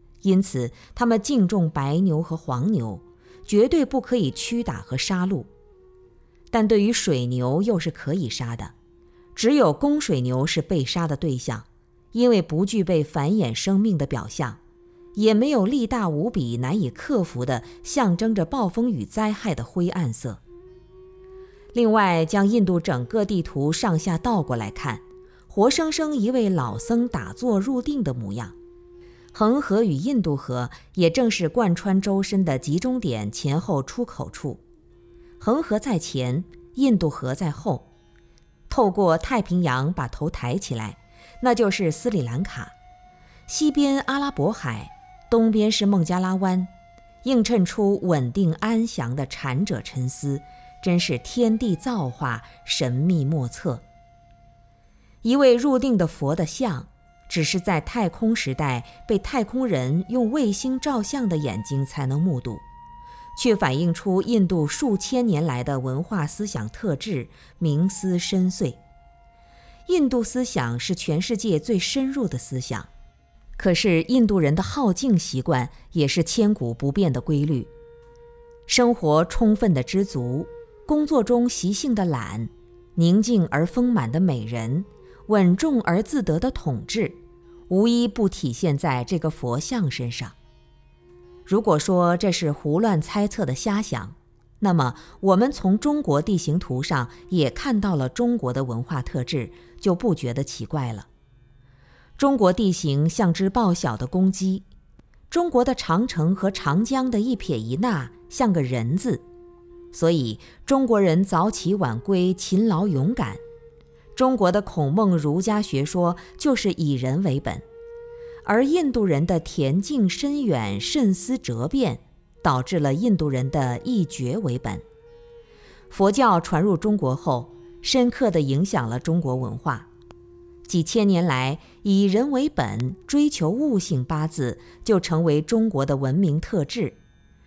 因此他们敬重白牛和黄牛，绝对不可以驱打和杀戮。但对于水牛又是可以杀的，只有公水牛是被杀的对象，因为不具备繁衍生命的表象，也没有力大无比、难以克服的象征着暴风雨灾害的灰暗色。另外，将印度整个地图上下倒过来看，活生生一位老僧打坐入定的模样。恒河与印度河也正是贯穿周身的集中点前后出口处。恒河在前，印度河在后，透过太平洋把头抬起来，那就是斯里兰卡。西边阿拉伯海，东边是孟加拉湾，映衬出稳定安详的禅者沉思，真是天地造化神秘莫测。一位入定的佛的像，只是在太空时代被太空人用卫星照相的眼睛才能目睹。却反映出印度数千年来的文化思想特质，冥思深邃。印度思想是全世界最深入的思想，可是印度人的好静习惯也是千古不变的规律。生活充分的知足，工作中习性的懒，宁静而丰满的美人，稳重而自得的统治，无一不体现在这个佛像身上。如果说这是胡乱猜测的瞎想，那么我们从中国地形图上也看到了中国的文化特质，就不觉得奇怪了。中国地形像只报晓的公鸡，中国的长城和长江的一撇一捺像个人字，所以中国人早起晚归、勤劳勇敢。中国的孔孟儒家学说就是以人为本，而印度人的恬静深远、慎思哲变，导致了印度人的一觉为本。佛教传入中国后，深刻地影响了中国文化。几千年来，以人为本、追求悟性八字就成为中国的文明特质，